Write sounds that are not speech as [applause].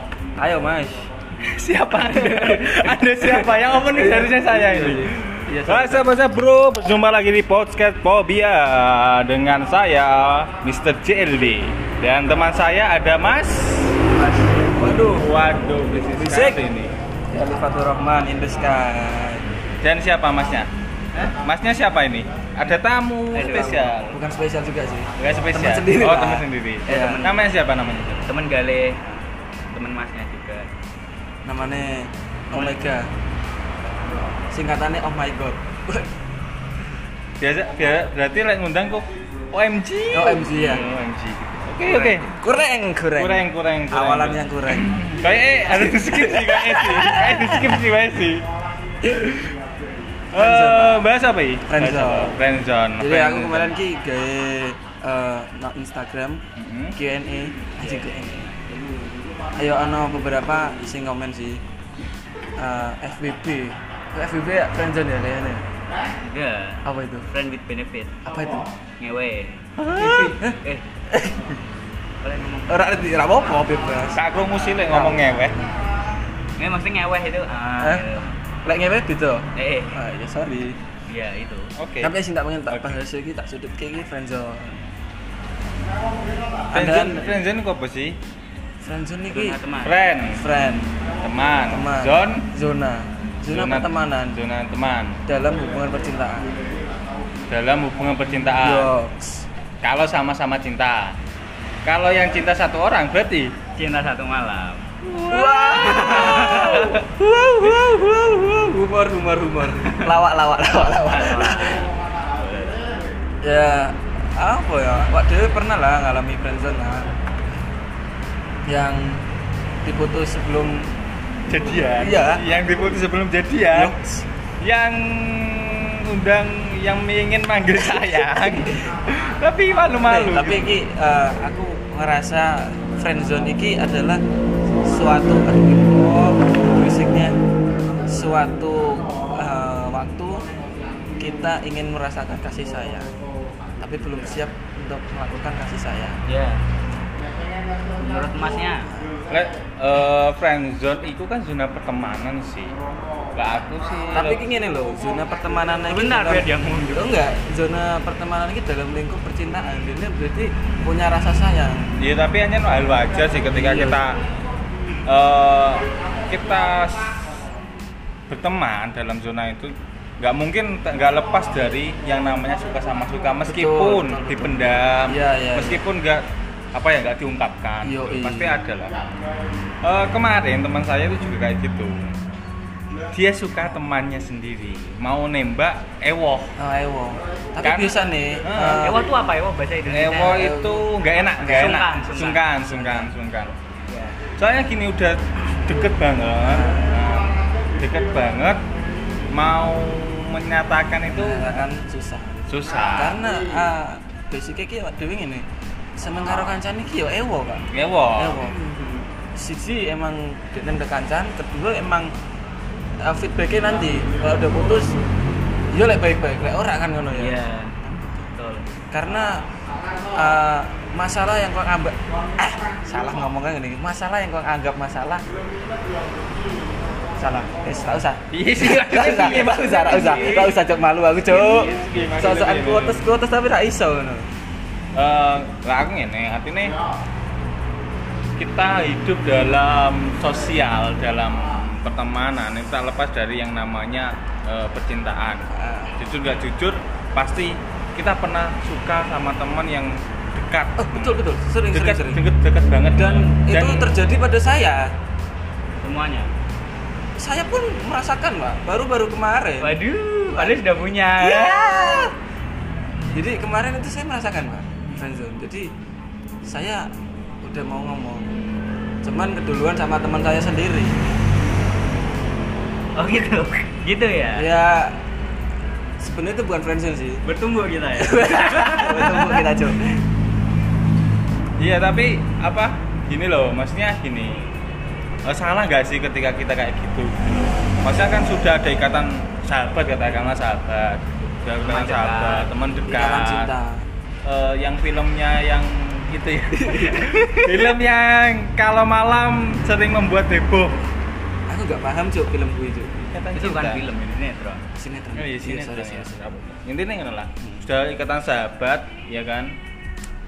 Ayo, [laughs] Mas. siapa anda? anda siapa [laughs] yang opening harusnya saya ini Iya, saya- What's up, what's up, bro? Berjumpa lagi di podcast Pobia dengan saya Mr. JLB dan teman saya ada Mas. Waduh, Waduh, berisik Berisik. sekali ini. Alifatul Rahman in the sky. Dan siapa masnya? Masnya siapa ini? Ada tamu spesial. Bukan spesial juga sih. Enggak spesial. Teman sendiri oh, lah. teman sendiri. Iya. Namanya siapa namanya? temen gale temen masnya juga Namanya Omega. Singkatannya Oh my god. [laughs] Biasa, biasa berarti lek ngundang kok OMG. OMG, ya. OMG. Oke, oke. Kurang, kurang. Kurang, kurang, kurang. Awalan yang kurang. Kayaknya harus di skip sih kayaknya sih. Kayaknya di skip sih kayaknya sih. Eh, bahas apa ya? Friendzone. Friendzone. Jadi aku kemarin ki gawe eh, no Instagram Mhm. Q&A aja Q&A. Ayo ano beberapa sing komen sih. Eh, FBB. Eh, FBB ya friendzone ya kayaknya. ada Apa itu? friend with benefit Apa itu? ngewe Hah? [laughs] eh boleh ngomong Ora ngerti, ora apa-apa bebas. Kak Krungu sih Nah. lek ngomong ngeweh. ngewe maksudnya ngeweh itu ah Eh? Lek ngewe gitu. eh eh, Ah, ya sorry. iya itu Oke. Tapi sing tak pengen tak Oke. bahas iki tak sudut kayak gini friendzone. Friendzone, Andalan- friendzone kok apa sih? Friendzone iki zona teman Friend, friend, teman, teman, zone, zona, zona pertemanan zona teman dalam hubungan percintaan. dalam hubungan percintaan. Yoks. Kalau sama-sama cinta. Kalau yang cinta satu orang berarti cinta satu malam Wow. wow, wow, wow, wow. Humor, humor, humor. Lawak, lawak, lawak, lawak. ya, apa ya? Wak Dewi pernah lah ngalami friendzone lah. Yang diputus sebelum jadian. Iya. Yang diputus sebelum jadian. Yoks. yang undang yang ingin manggil [laughs] sayang tapi malu-malu Nih, tapi iki eh, aku ngerasa friendzone iki adalah suatu aduh musiknya suatu eh, waktu kita ingin merasakan kasih sayang tapi belum siap untuk melakukan kasih sayang ya menurut masnya Lek, eh, friendzone itu kan zona pertemanan sih lah aku sih tapi iki ngene loh zona pertemanan iki Bentar, dalam- biar dia mundur. Loh, enggak zona pertemanan ini dalam lingkup percintaan ini berarti punya rasa sayang ya tapi hanya hal wajar sih ketika Iya. kita eh, kita s- berteman dalam zona itu nggak mungkin t- nggak lepas dari yang namanya suka sama suka betul, meskipun betul. dipendam Iya, iya, iya. meskipun nggak apa ya nggak diungkapkan gitu. Yoi. pasti ada lah Eh, kemarin teman saya itu juga kayak gitu dia suka temannya sendiri mau nembak ewoh oh, ewo tapi Kan- bisa nih Eh, eh, ewo itu apa ewo bahasa Indonesia ewoh itu nggak enak nggak enak Sungkan, sungkan sungkan. sungkan sungkan Iya. soalnya gini udah deket banget Nah, deket banget mau menyatakan itu akan Iya, kan? susah susah karena ah, basicnya ki awak dhewe ngene seneng karo kancan iki ya ewo kan ngewo ewo siji emang dengan ke kancan kedua emang ah, feedbacknya nanti kalau udah putus yo lek baik-baik lek ora kan ngono ya iya betul karena ah, masalah yang kau anggap eh salah ngomongnya gini masalah yang kau anggap masalah salah eh tak usah Iya [laughs] sih, tak usah tak usah tak usah tak usah cok malu aku cok sosokan kuotes kuotes tapi tak iso ngono Eh, lah aku ngene artinya kita hidup dalam sosial dalam pertemanan itu tak lepas dari yang namanya eh, percintaan Ah. jujur nggak jujur pasti kita pernah suka sama teman yang dekat Oh, betul betul sering dekat sering, sering. dekat dekat banget Dan, itu terjadi pada saya. semuanya Saya pun merasakan pak. Baru-baru kemarin. waduh padahal sudah punya Ya. Jadi kemarin itu saya merasakan pak friendzone. Jadi saya udah mau ngomong. Cuman keduluan sama teman saya sendiri. oh gitu [laughs] gitu ya Iya. Ya sebenarnya itu bukan friendzone sih. bertumbuh kita [laughs] ya Tunggu kita coba. Iya tapi apa gini loh maksudnya gini eh, salah nggak sih ketika kita kayak gitu Maksudnya kan sudah ada ikatan sahabat katakanlah sahabat Gak Teman teman dekat. sahabat teman dekat Ikatan cinta. Eh, yang filmnya yang itu ya [laughs] film yang kalau malam sering membuat heboh Aku nggak paham cuk film gue itu. Ikatan itu bukan cinta. film ini netron Sinetron. Oh iya sini Iya, sorry, sorry, sorry. Intinya ngono lah. Sudah ikatan sahabat, ya kan?